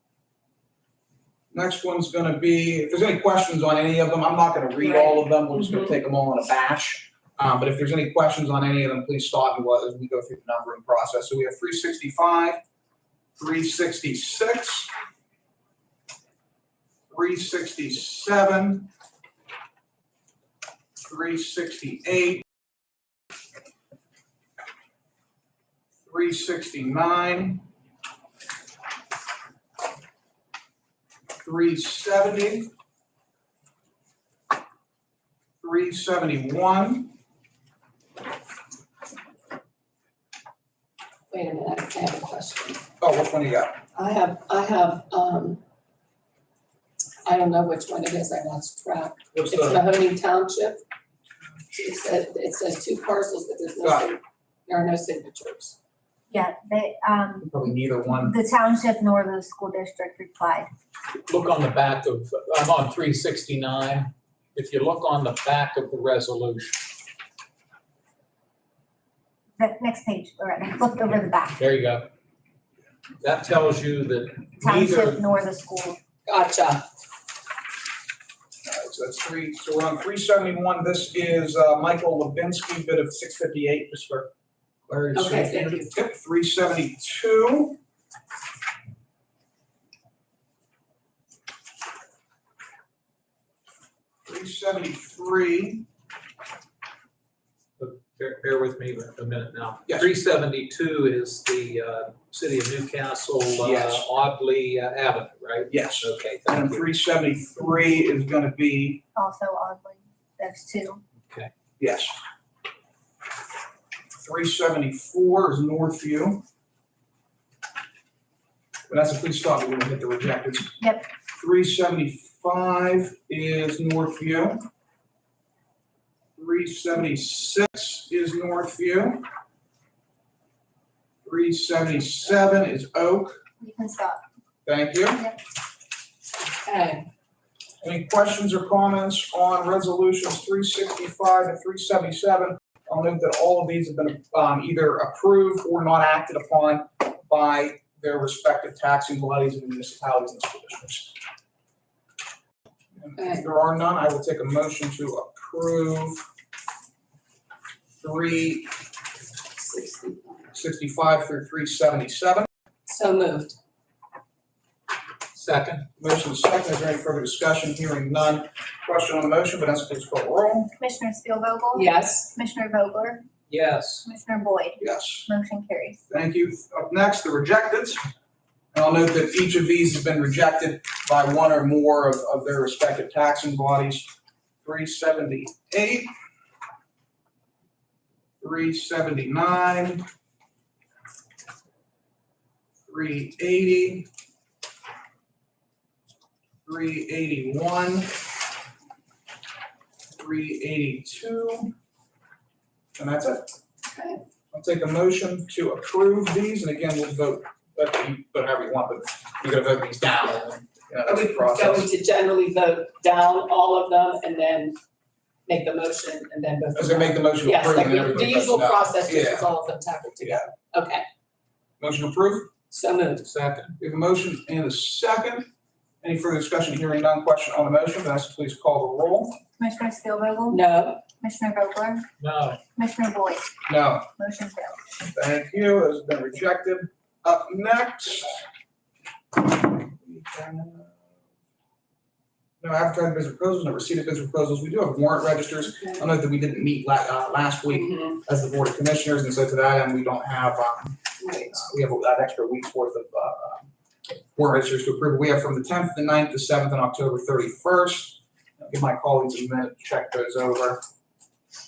Next one's gonna be, if there's any questions on any of them, I'm not gonna read all of them, we're just gonna take them all in a batch. Um, but if there's any questions on any of them, please stop me while- as we go through the numbering process. So we have three sixty-five, three sixty-six, three sixty-seven, three sixty-eight, three sixty-nine, three seventy, three seventy-one, Wait a minute, I have a question. oh, which one do you got? I have, I have, um, I don't know which one it is, I lost track. What's It's the, Mahoney Township. It says, it says two parcels, but there's no, Got sig- there are no signatures. Yeah, they, um, probably neither one. the township nor the school district replied. look on the back of, I'm on three sixty-nine. If you look on the back of the resolution, The next page, Loretta, flip over the back. there you go. That tells you that Township neither, nor the school. Gotcha. All right, so that's three, so we're on three seventy-one, this is, uh, Michael Levinsky, bid of six fifty-eight, just for Larry's. Okay, thank you. Yep, three seventy-two. Three seventy-three, bear, bear with me a minute now. Yes. Three seventy-two is the, uh, city of Newcastle, uh, Yes. Audley uh, Avenue, right? yes, Okay, and thank you. three seventy-three is gonna be, also oddly, those two. yes. Three seventy-four is Northview. Vanessa, please stop, we're gonna hit the rejected. Yep. Three seventy-five is Northview. Three seventy-six is Northview. Three seventy-seven is Oak, You can stop. thank you. Okay, Any questions or comments on resolutions three sixty-five to three seventy-seven? I'll note that all of these have been, um, either approved or not acted upon by their respective taxing bodies and municipalities and school districts. And If there are none, I will take a motion to approve three sixty-five. sixty-five through three seventy-seven. So moved. Second, Motion is second, is there any further discussion? Hearing none. Question on the motion, Vanessa, please call the roll. Commissioner Spielvogel? Yes. Commissioner Vogler? yes, Commissioner Boyd? Yes. Motion carries. Thank you. Up next, the rejecteds. And I'll note that each of these has been rejected by one or more of, of their respective taxing bodies. Three seventy-eight, three seventy-nine, three eighty, three eighty-one, three eighty-two, and that's it. Okay. I'll take a motion to approve these, and again, we'll vote, but you, but however you want, but you're gonna vote these down, and, you know, that's the Are we going process. to generally vote down all of them and then make the motion and then vote? I was gonna make the motion to Yes, approve, like and the- the everybody votes usual no. process, just Yeah. as all of them tackled together. Okay, Motion approved, so moved. second, we have a motion and a second. Any further discussion, hearing none, question on the motion, Vanessa, please call the roll. Commissioner Spielvogel? No, Commissioner Vogler? no, Commissioner Boyd? No, Motion fails. thank you, it has been rejected. Up next. No, advertising bids and proposals, no receipt of bids and proposals, we do have warrant registers, I know that we didn't meet la- uh, last week, Mhm. as the Board of Commissioners, and so to that end, we don't have, um, Right. uh, we have that extra week's worth of, uh, warrant registers to approve. We have from the tenth, the 9th, the seventh, and October thirty-first. Give my colleagues a minute to check those over.